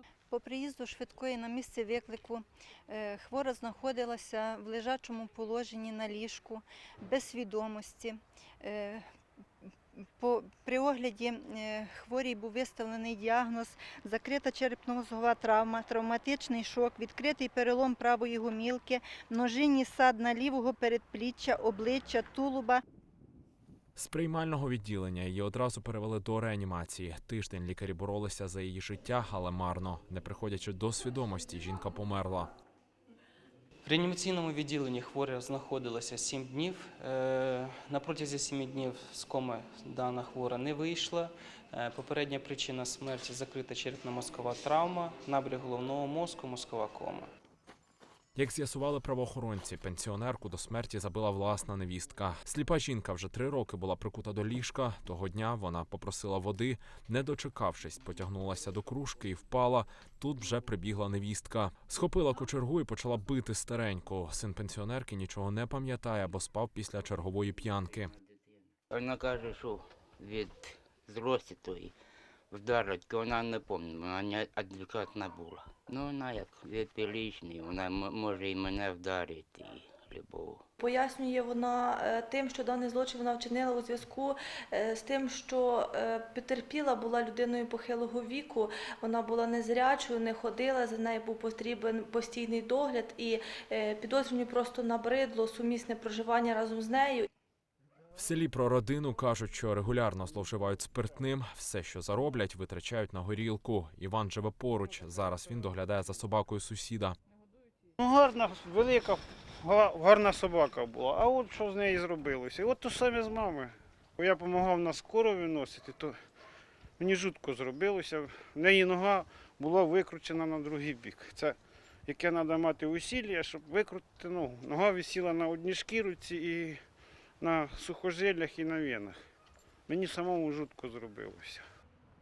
По приїзду швидкої на місце виклику е, хвора знаходилася в лежачому положенні на ліжку, без свідомості. Е, По, огляді е, хворій був виставлений діагноз закрита черепно-мозгова травма, травматичний шок, відкритий перелом правої гомілки, множинні садна лівого передпліччя, обличчя, тулуба. З приймального відділення її одразу перевели до реанімації. Тиждень лікарі боролися за її життя, але марно. Не приходячи до свідомості, жінка померла. В реанімаційному відділенні хворя знаходилася 7 днів. Е, На протязі 7 днів з коми дана хвора не вийшла. Е, Попередня причина смерті закрита черепно-мозкова травма, набряк головного мозку, мозкова кома. Як з'ясували правоохоронці, пенсіонерку до смерті забила власна невістка. Сліпа жінка вже три роки була прикута до ліжка. Того дня вона попросила води, не дочекавшись, потягнулася до кружки і впала. Тут вже прибігла невістка. Схопила кочергу і почала бити стареньку. Син пенсіонерки нічого не пам'ятає, бо спав після чергової п'янки. Вона каже, що від злості тої вдарить, вона не пам'ятає, вона не адекватна була. Ну, вона як випілічний, вона може і мене вдарити, любов. Пояснює вона е, тим, що даний злочин вона вчинила у зв'язку е, з тим, що е, потерпіла була людиною похилого віку, вона була незрячою, не ходила, за нею був потрібен постійний догляд, і підозрювані просто набридло сумісне проживання разом з нею. В селі про родину кажуть, що регулярно зловживають спиртним. Все, що зароблять, витрачають на горілку. Іван живе поруч. Зараз він доглядає за собакою сусіда. Ну, гарна, велика, гарна собака була. А от що з нею зробилося? От то саме з мами. Я допомагав на скоро виносити, то мені жутко зробилося. В неї нога була викручена на другий бік. Це яке треба мати усілля, щоб викрутити ногу. Нога висіла на одній шкірці і на сухожиллях і на венах. Мені самому жутко зробилося.